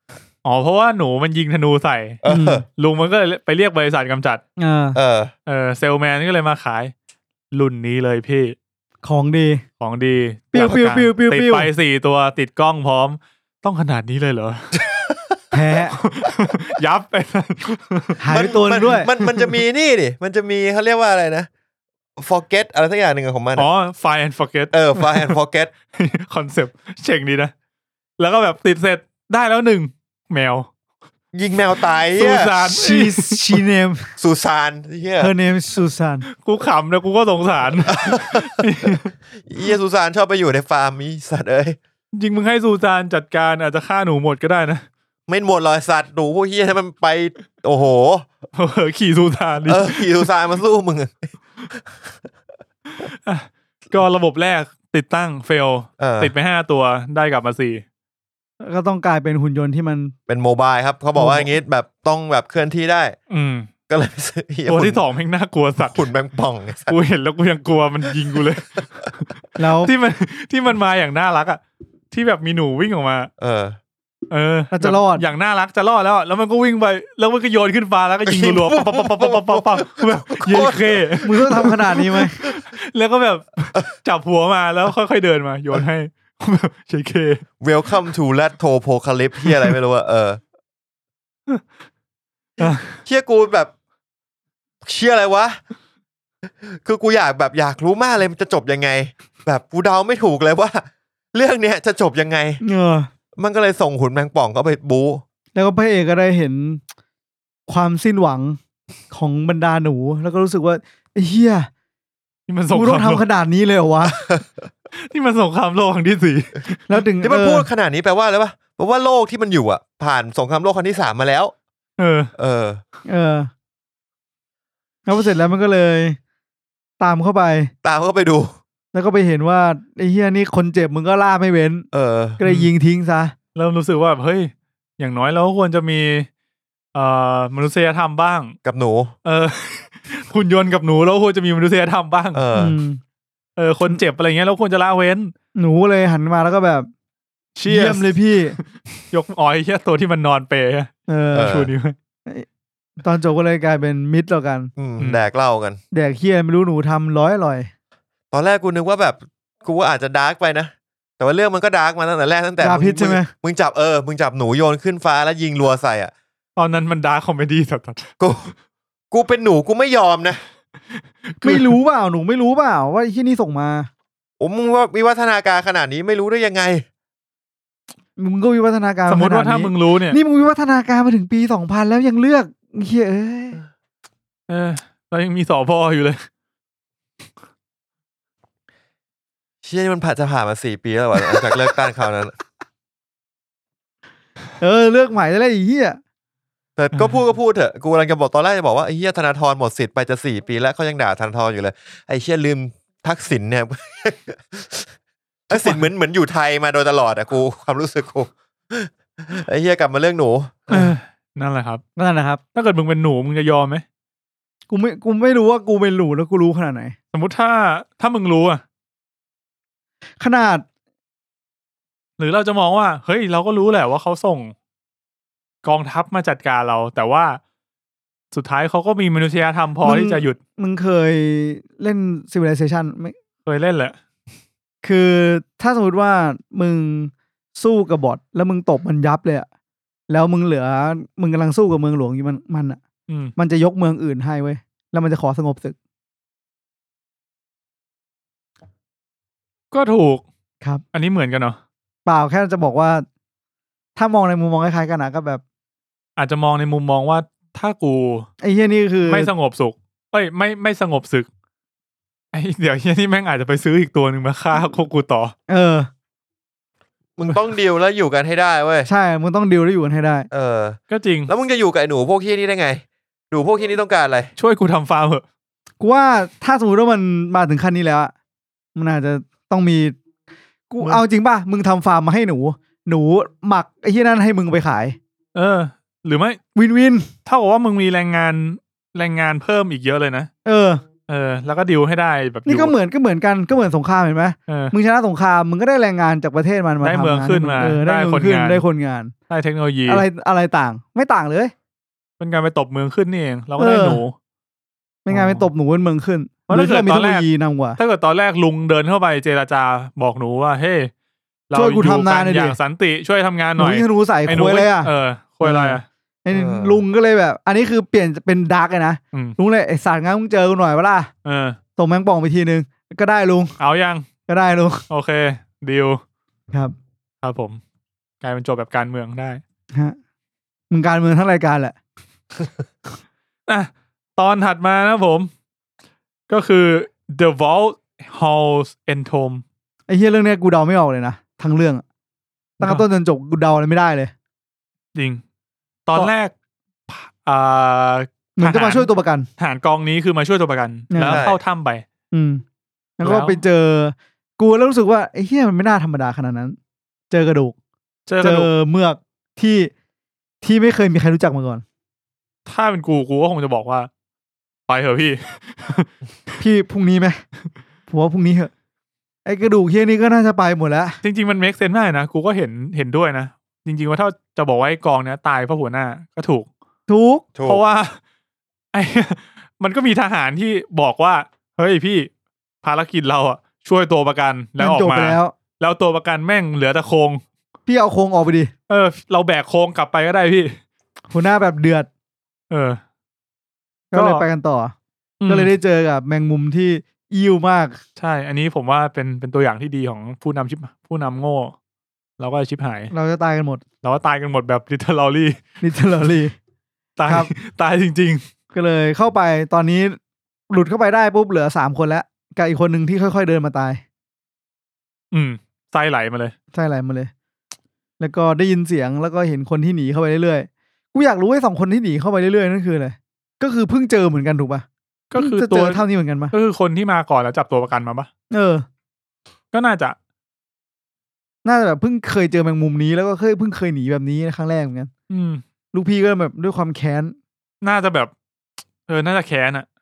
อ๋อ เพราะว่าหนูมันยิงธนูใส่ เออ ลุงมันก็เลยไปเรียกบริษัทกำจัด เออ เออ เออเซลแมนก็เลยมาขาย รุ่นนี้เลยพี่ ของดี ของดี ปิ้วปิ้วปิ้วปิ้ว ติด ปิ้ว ไปสี่ตัวติดกล้องพร้อม ต้องขนาดนี้เลยเหรอ แพ้ ยับไป หายไปตัวหนึงด้วย มันมันจะมีนี่ดิ มันจะมีเขาเรียกว่าอะไรนะ forget อะไรสักอย่างหนึ่งของมันอะ อ๋อ fire and forget เออ fire and forget คอนเซปต์เจ๋งดีนะ แล้วก็แบบติดเสร็จได้แล้วหนึ่งแมว ยิงแมวตาย สู เหี้ย ซาน she she name สุสานเฮีย her name is Susan กูขำนะกูก็สงสาร เฮียสุสานชอบไปอยู่ในฟาร์มมีสัตว์เอ้ย จริงมึงให้สูซานจัดการอาจจะฆ่าหนูหมดก็ได้นะ ไม่หมดหรอยสัตว์หนูพวกเฮียถ้ามันไป โอ้โห เออขี่สูซานดิ เออขี่สุสานมาสู้มึงอะ ก็ระบบแรกติดตั้งเฟล เออ ติดไปห้าตัวได้กลับมาสี่ ก็ต้องกลายเป็นหุ่นยนต์ที่มัน เป็นโมบายครับ เขาบอกว่าอย่างงี้แบบต้องแบบเคลื่อนที่ได้ อืม ก็เลยซื้อเหี้ย ตัวที่ หุ่น สองแม่งน่ากลัวสัตว์ หุ่นแมงป่องไอ้สัตว์ กูเห็นแล้วกูยังกลัวมันยิงกู เลย แล้ว ที่มันที่มันมาอย่างน่ารักอ่ะ ที่แบบมีหนูวิ่งออกมา เออ เออ แล้วจะรอด แบบอย่างน่ารักจะรอดแล้วอะแล้วมันก็วิ่งไป แล้วมันก็โยนขึ้นฟ้าแล้วก็ยิง รัวๆปั๊บปั๊บปั๊บปั๊บปั๊บปั๊บปั๊บแบบเย็นเค มึงต้องทำขนาดนี้ไหม แล้วก็แบบจับหัวมาแล้วค่อยๆเดินมา โยนให้ แบบเย็นเค เวลคัมทูแรดโทโพคาลิปเฮียอะไรไม่รู้ว่าเออ อ่ะ เฮียกูแบบเชี่ยอะไรวะ คือกูอยากแบบอยากรู้มากเลยมันจะจบยังไง แบบกูเดาไม่ถูกเลยว่า เรื่องเนี้ยจะจบยังไง เออ มันก็เลยส่งหุ่นแมงป่องเข้าไปบู๊ แล้วก็พระเอกก็ได้เห็นความสิ้นหวังของบรรดาหนู แล้วก็รู้สึกว่าไอ้เฮีย ที่มันส่ง กูต้อง คำโลก ทำขนาดนี้เลยเหรอวะ ที่มันส่งคำโลกครั้งที่สี่ แล้วถึง ที่มัน เออ พูดขนาดนี้แปลว่าอะไรปะแปลว่าโลกที่มันอยู่อ่ะ ผ่านสงครามโลกครั้งที่สามมาแล้ว เออ เออ เออ แล้วพอเสร็จแล้วมันก็เลย ตามเข้าไป ตามเข้าไปดู แล้วก็ไปเห็นว่าไอ้เฮียนี่คนเจ็บมึงก็ล่าไม่เว้น เออ ก็เลยยิงทิ้งซะ เริ่มรู้สึกว่าแบบเฮ้ย อย่างน้อยเราก็ควรจะมีเอ่อมนุษยธรรมบ้าง กับหนู เออ หุ่นยนต์กับหนูเราก็ควรจะมีมนุษยธรรมบ้าง เออ ม เออคนเจ็บอะไรเงี้ยเราควรจะละเว้น หนูเลยหันมาแล้วก็แบบ เชี่ เยี่ ย ยมเลยพี่ ยกอ้อยเชี่ยตัวที่มันนอนเปรย์อะ เออ เออ ชูนิ้วให้ ตอนจบก็เลยกลายเป็นมิตรแล้วกัน อืม อืม แดกเหล้ากัน แดกเฮียไม่รู้หนูทำร้อยอร่อย ตอนแรกกูนึกว่าแบบกูว่าอาจจะดาร์กไปนะ แต่ว่าเรื่องมันก็ดาร์กมาตั้งแต่แรกตั้งแต่ ดาร์กพิษใช่ไหม งงจับเออ มึงจับหนูโยนขึ้นฟ้าแล้วยิงรัวใส่อ่ะ ตอนนั้นมันดาร์คคอมเมดี้สัส กู กูเป็นหนูกูไม่ยอมนะ ๆ ไม่รู้เปล่าหนูไม่รู้เปล่าว่าไอ้ที่นี่ส่งมา โอ้มึงว่าวิวัฒนาการขนาดนี้ไม่รู้ได้ยังไง มึงก็วิวัฒนาการ สมมติว่า ขนดนี้ ถ้ามึงรู้เนี่ย นี่มึงวิวัฒนาการมาถึงปีสองพันแล้วยังเลือกเฮียเอ้ย เออเรายังมีสอพออยู่เลย เชี่ยนี่มันผ่านจะผ่านมาสี่ปีแล้วว่ะหลังจากเลิกตั้งคราวนั้น เออเลือกใหม่ได้แล้วไอ้เฮีย แต่ก็พูดก็พูดเถอะ กูกำลังจะบอกตอนแรกจะบอกว่าไอ้เฮียธนาธรหมดสิทธิ์ไปจะสี่ปีแล้วเขายังด่าธนาธรอยู่เลย ไอ้เฮียลืมทักษิณเนี่ย ทักษิณเหมือนเหมือนอยู่ไทยมาโดยตลอดอะกูความรู้สึกกู ไอ้เฮียกลับมาเรื่องหนู เออ นั่นแหละครับ นั่นนะครับ ถ้าเกิดมึงเป็นหนูมึงจะยอมไหม กูไม่กูไม่รู้ว่ากูเป็นหลูแล้วกูรู้ขนาดไหน สมมติถ้าถ้ามึงรู้อะ ขนาด หรือเราจะมองว่า เฮ้ย เราก็รู้แหละว่าเขาส่ง กองทัพมาจัดการเรา แต่ว่าสุดท้ายเขาก็มีมนุษยธรรมพอที่จะหยุด มึงเคยเล่น Civilization ไหม เคยเล่นแหละ คือถ้าสมมติว่ามึงสู้กับบอทแล้วมึงตบมันยับเลยอะแล้วมึงเหลือมึงกำลังสู้กับเมืองหลวงอยู่มันมันอะ อืม มันจะยกเมืองอื่นให้เว้ยแล้วมันจะขอสงบศึก ก็ถูก ครับ อันนี้เหมือนกันเนาะ เปล่าแค่จะบอกว่า ถ้ามองในมุมมองคล้ายๆกันนะก็แบบ อาจจะมองในมุมมองว่าถ้ากู ไอ้เฮียนี่คือ ไม่สงบสุข เอ้ย ไม่ไม่สงบศึก ไอ เดี๋ยวเฮียนี่แม่งอาจจะไปซื้ออีกตัวหนึ่งมาฆ่า พวกกูต่อ เออ มึงต้องดีลแล้วอยู่กันให้ได้เว้ย ใช่มึงต้องดิวได้อยู่กันให้ได้ เออ ก็จริง แล้วมึงจะอยู่กับไอ้หนูพวกเฮียนี่ได้ไง หนูพวกเฮียนี่ต้องการอะไร ช่วยกูทำฟาร์มเหอะ กูว่าถ้าสมมติว่ามันมาถึงขั้นนี้แล้วอะ มันอาจจะต้องมีกู มึง เอาจริงป่ะ มึงทำฟาร์มมาให้หนู หนูหมักไอ้ที่นั่นให้มึงไปขาย เออ หรือไม่ วินวิน เท่ากับว่ามึงมีแรงงานแรงงานเพิ่มอีกเยอะเลยนะ เออ เออ แล้วก็ดิวให้ได้แบบ นี่ก็ ยู่ เหมือนก็เหมือนกันก็เหมือนสงครามเห็นไหม เออ มึงชนะสงครามมึงก็ได้แรงงานจากประเทศมันมา ได้ ทำ เมืองขึ้นมา เออได้ ได้ เมือง คน ขึ้น งาน ได้คนงาน ได้เทคโนโลยี อะไรอะไรต่าง ไม่ต่างเลย เป็นการไปตบเมืองขึ้นนี่เองเราก็ได้ เออ หนู ไม่งานไม่ตบหนูเป็นเมืองขึ้น เพราะ หรื ถ้า อ เกิด เรามี ต เท อ คน โน แรก โลยีนำกว่า ถ้าเกิดตอนแรกลุงเดินเข้าไปเจราจาบอกหนูว่า เฮ้ยเรา ช่วยกูทำงานหน่ อ อยดิ อย่างสันติช่วยทำงาน ห ห นู น่อย ยิงธนูใส่ ไอ้หนู คุยเลยอ่ะ เออคุยอะไรอ่ะ ไอ้ เออ ลุงก็เลยแบบ อันนี้คือเปลี่ยนเป็นดาร์กเลยนะ อืม ลุงเลยไอ้สารงั้นมึงเจอกูหน่อยเวล่ะ เออ ส่งแมงป่องไปทีนึง ก็ได้ลุง เอายัง ก็ได้ลุง โอเคดิว ครับ ครับผม กลายเป็นโจบแบบการเมืองได้ ฮะมึงการเมืองทั้งรายการแหละ อ่ะตอนถัดมานะผม ก็คือ The Vault Halls and Tomb ไอ้เฮียเรื่องเนี้ยกูเดาไม่ออกเลยนะทั้งเรื่องอะตั้งแต่ต้นจนจบกูเดาอะไรไม่ได้เลย จริง ตอนแรกอ่า เหมือนจะมาช่วยตัวประกัน ทหารกองนี้คือมาช่วยตัวประกัน ใช่ แล้วเข้าถ้ำไป อืม แล้วก็ แล้ว ไปเจอ กูแล้วรู้สึกว่าไอ้เฮียมันไม่น่าธรรมดาขนาดนั้น เจอกระดูก เจอก เจ ระดู อกเมือกที่ที่ไม่เคยมีใครรู้จักมาก่อน ถ้าเป็นกูกูก็คงจะบอกว่า ไปเถอะพี่ พี่พรุ่งนี้ไหมผมว่าพรุ่งนี้เหอะ ไอ้กระดูกเฮียนี่ก็น่าจะไปหมดแล้ว จริง ๆ มัน make sense มากนะ กูก็เห็นเห็นด้วยนะ จริง ๆ ว่าถ้าจะบอกว่าไอ้กองเนี้ยตายเพราะหัวหน้าก็ถูก ทุก ถูก เพราะว่า ไอ้ มันก็มีทหารที่บอกว่า เฮ้ยพี่ภารกิจเราอะช่วยตัวประกันแล้วออ จ ก บ มา ไปแล้ว แล้วตัวประกันแม่งเหลือแต่โครง พี่เอาโครงออกไปดิ เออ เราแบกโครงกลับไปก็ได้พี่ หัวหน้าแบบเดือด เออ ก็ ก็เลยไปกันต่ออก็เลยได้เจอกับแมงมุมที่อิ่วมาก ใช่ อันนี้ผมว่าเป็นเป็นตัวอย่างที่ดีของผู้นำชิป ผู้นำโง่ เราก็ชิปหาย เราจะตายกันหมด เราก็ตายกันหมดแบบ l ิ t เท r a รี่ นิทลลี ตาย ครับ ตายจริง ก็เลยเข้าไปตอนนี้หลุดเข้าไปได้ปุ๊บเหลือสามคนแล้วกับอีกคนหนึ่งที่ค่อย ๆเดินมาตาย ๆ อืมไส้ไหลมาเลย ใช่ไหลมาเลย แล้วก็ได้ยินเสียงแล้วก็เห็นคนที่หนีเข้าไปเรื่อยๆ กูอยากรู้ไอ้สองคนที่หนีเข้าไปเรื่อยๆนั่นคืออะไร ก็คือเพิ่งเจอเหมือนกันถูกปะ ก็คือ จะ ตั เจ ว อเท่านี้เหมือนกันปะ ก็คือคนที่มาก่อนแล้วจับตัวประกันมาปะ เออ ก็น่าจะ น่าจะแบบเพิ่งเคยเจอแมงมุมนี้แล้วก็เคยเพิ่งเคยหนีแบบนี้ครั้งแรกเหมือนกัน อืม ลูกพี่ก็แบบด้วยความแค้น น่าจะแบบ เออ น่าจะแค้นอะ